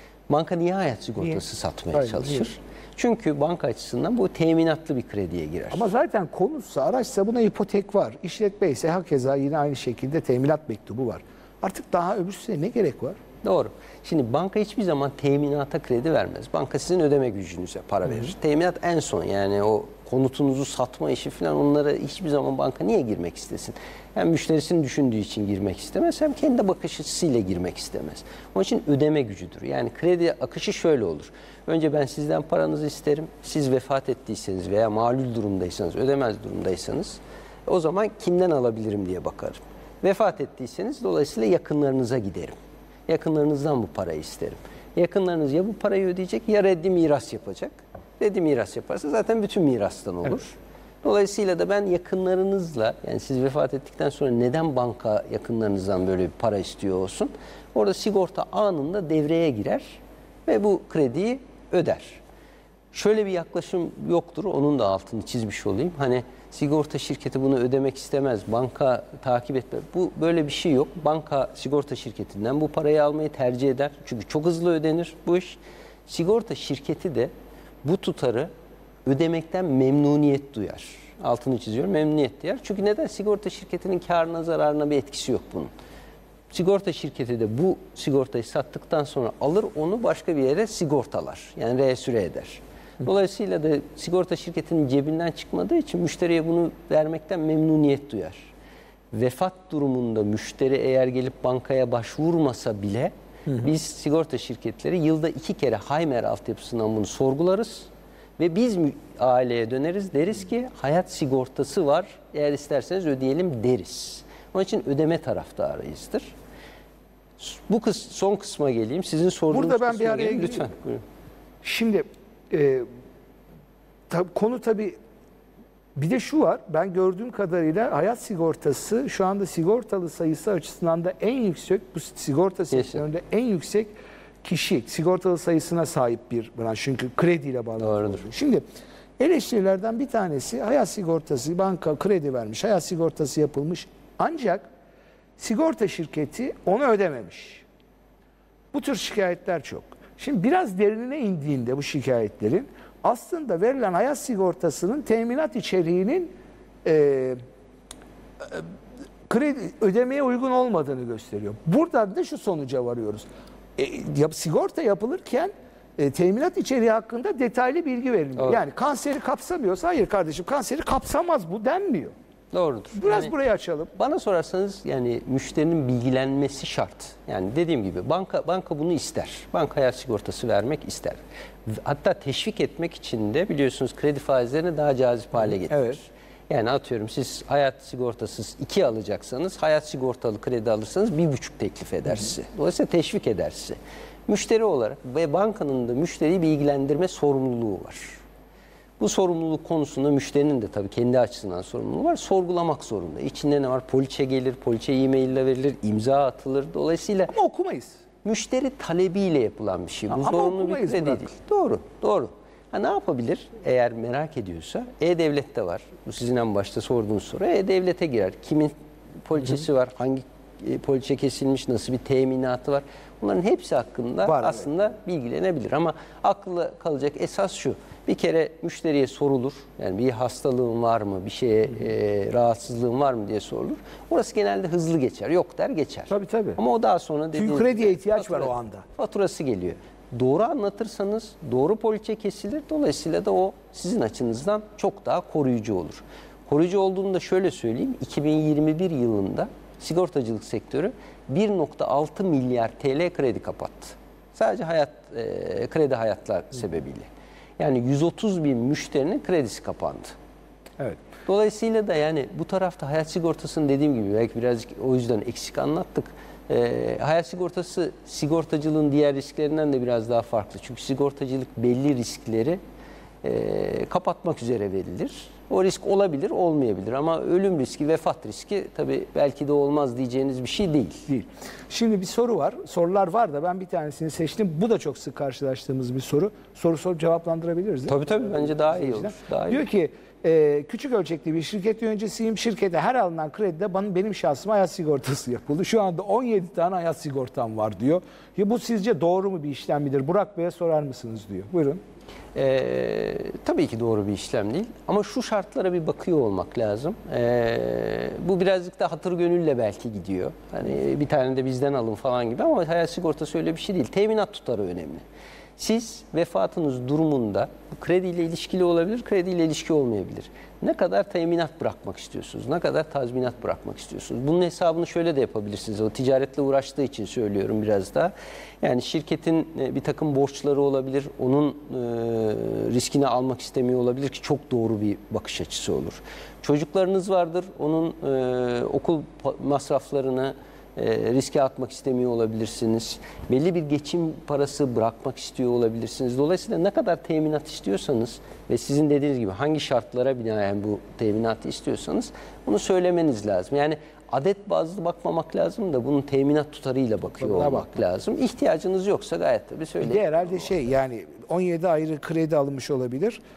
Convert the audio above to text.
Banka niye hayat sigortası Niye? satmaya Hayır, çalışır? niye? Çünkü banka açısından bu teminatlı bir krediye girer. Ama zaten konutsa, araçsa buna ipotek var. İşletme ise hakeza yine aynı şekilde teminat mektubu var. Artık daha öbürsüne ne gerek var? Doğru. Şimdi banka hiçbir zaman teminata kredi vermez. Banka sizin ödeme gücünüze para verir. Teminat en son yani o konutunuzu satma işi falan onlara hiçbir zaman banka niye girmek istesin? Hem müşterisini düşündüğü için girmek istemez hem kendi bakış açısıyla girmek istemez. Onun için ödeme gücüdür. Yani kredi akışı şöyle olur. Önce ben sizden paranızı isterim. Siz vefat ettiyseniz veya malul durumdaysanız, ödemez durumdaysanız o zaman kimden alabilirim diye bakarım. Vefat ettiyseniz dolayısıyla yakınlarınıza giderim. Yakınlarınızdan bu parayı isterim. Yakınlarınız ya bu parayı ödeyecek ya reddi miras yapacak. Reddi miras yaparsa zaten bütün mirastan olur. Dolayısıyla da ben yakınlarınızla yani siz vefat ettikten sonra neden banka yakınlarınızdan böyle bir para istiyor olsun? Orada sigorta anında devreye girer ve bu krediyi öder. Şöyle bir yaklaşım yoktur. Onun da altını çizmiş olayım. Hani sigorta şirketi bunu ödemek istemez. Banka takip etmez. Bu böyle bir şey yok. Banka sigorta şirketinden bu parayı almayı tercih eder. Çünkü çok hızlı ödenir bu iş. Sigorta şirketi de bu tutarı ödemekten memnuniyet duyar. Altını çiziyorum. Memnuniyet duyar. Çünkü neden? Sigorta şirketinin karına zararına bir etkisi yok bunun. Sigorta şirketi de bu sigortayı sattıktan sonra alır onu başka bir yere sigortalar. Yani reesüre eder. Dolayısıyla da sigorta şirketinin cebinden çıkmadığı için müşteriye bunu vermekten memnuniyet duyar. Vefat durumunda müşteri eğer gelip bankaya başvurmasa bile biz sigorta şirketleri yılda iki kere Haymer altyapısından bunu sorgularız. Ve biz aileye döneriz deriz ki hayat sigortası var eğer isterseniz ödeyelim deriz. Onun için ödeme taraftarıyızdır. Bu kıs son kısma geleyim. Sizin sorduğunuz Burada ben bir araya geleyim. gireyim. Lütfen. Buyurun. Şimdi e, tab- konu tabii bir de şu var. Ben gördüğüm kadarıyla hayat sigortası şu anda sigortalı sayısı açısından da en yüksek bu sigorta sektöründe en yüksek kişi sigortalı sayısına sahip bir branş. Çünkü krediyle bağlı. Doğrudur. Şimdi eleştirilerden bir tanesi hayat sigortası banka kredi vermiş. Hayat sigortası yapılmış. Ancak sigorta şirketi onu ödememiş. Bu tür şikayetler çok. Şimdi biraz derinine indiğinde bu şikayetlerin aslında verilen hayat sigortasının teminat içeriğinin e, e, kredi ödemeye uygun olmadığını gösteriyor. Buradan da şu sonuca varıyoruz. E, yap, sigorta yapılırken e, teminat içeriği hakkında detaylı bilgi verilmiyor. Evet. Yani kanseri kapsamıyorsa hayır kardeşim kanseri kapsamaz bu denmiyor. Doğrudur. Biraz Yani- burayı açalım. Bana sorarsanız yani müşterinin bilgilenmesi şart. Yani dediğim gibi banka banka bunu ister. Banka hayat sigortası vermek ister. Hatta teşvik etmek için de biliyorsunuz kredi faizlerini daha cazip hale getirir. Evet. Yani atıyorum siz hayat sigortasız iki alacaksanız hayat sigortalı kredi alırsanız bir buçuk teklif eder size. Dolayısıyla teşvik eder size. Müşteri olarak ve bankanın da müşteriyi bilgilendirme sorumluluğu var. Bu sorumluluk konusunda müşterinin de tabii kendi açısından sorumluluğu var. Sorgulamak zorunda. İçinde ne var? Poliçe gelir, poliçe e-mail verilir, imza atılır. Dolayısıyla Ama okumayız. müşteri talebiyle yapılan bir şey. Bu Ama zorunlu bir Murat. değil. Doğru, doğru. Ha, ne yapabilir? Eğer merak ediyorsa E-Devlet'te var. Bu sizin en başta sorduğunuz soru. E-Devlet'e girer. Kimin poliçesi var? Hangi poliçe kesilmiş? Nasıl bir teminatı var? Bunların hepsi hakkında Var, evet. aslında bilgilenebilir. Ama akılda kalacak esas şu. Bir kere müşteriye sorulur. Yani bir hastalığın var mı? Bir şeye e, rahatsızlığın var mı diye sorulur. Orası genelde hızlı geçer. Yok der geçer. Tabii, tabii. Ama o daha sonra dediğiniz krediye gibi ihtiyaç var o anda. Faturası geliyor. Doğru anlatırsanız doğru poliçe kesilir. Dolayısıyla da o sizin açınızdan çok daha koruyucu olur. Koruyucu olduğunu da şöyle söyleyeyim. 2021 yılında sigortacılık sektörü 1.6 milyar TL kredi kapattı. Sadece hayat e, kredi hayatlar sebebiyle. Yani 130 bin müşterinin kredisi kapandı. Evet. Dolayısıyla da yani bu tarafta hayat sigortasını dediğim gibi belki birazcık o yüzden eksik anlattık. Ee, hayat sigortası sigortacılığın diğer risklerinden de biraz daha farklı. Çünkü sigortacılık belli riskleri e, kapatmak üzere verilir. O risk olabilir, olmayabilir ama ölüm riski, vefat riski tabii belki de olmaz diyeceğiniz bir şey değil. Değil. Şimdi bir soru var. Sorular var da ben bir tanesini seçtim. Bu da çok sık karşılaştığımız bir soru. Soru sorup cevaplandırabiliriz değil mi? Tabii tabii bence daha iyi olur. Daha iyi Diyor ki e, küçük ölçekli bir şirket yöneticisiyim. Şirkete her alınan kredide bana, benim şahsıma hayat sigortası yapıldı. Şu anda 17 tane hayat sigortam var diyor. Ya bu sizce doğru mu bir işlem midir? Burak Bey'e sorar mısınız diyor. Buyurun. Ee, tabii ki doğru bir işlem değil ama şu şartlara bir bakıyor olmak lazım. Ee, bu birazcık da hatır gönülle belki gidiyor. Hani bir tane de bizden alın falan gibi ama hayat sigortası öyle bir şey değil. Teminat tutarı önemli. Siz vefatınız durumunda bu krediyle ilişkili olabilir, krediyle ilişki olmayabilir. Ne kadar teminat bırakmak istiyorsunuz, ne kadar tazminat bırakmak istiyorsunuz. Bunun hesabını şöyle de yapabilirsiniz. O ticaretle uğraştığı için söylüyorum biraz daha. Yani şirketin e, bir takım borçları olabilir, onun e, riskini almak istemiyor olabilir ki çok doğru bir bakış açısı olur. Çocuklarınız vardır, onun e, okul masraflarını e, riske atmak istemiyor olabilirsiniz. Belli bir geçim parası bırakmak istiyor olabilirsiniz. Dolayısıyla ne kadar teminat istiyorsanız ve sizin dediğiniz gibi hangi şartlara binaen bu teminatı istiyorsanız bunu söylemeniz lazım. Yani adet bazlı bakmamak lazım da bunun teminat tutarıyla bakıyor Tadına olmak lazım. İhtiyacınız yoksa gayet tabii Bir söyleyin. de herhalde şey yani 17 ayrı kredi alınmış olabilir.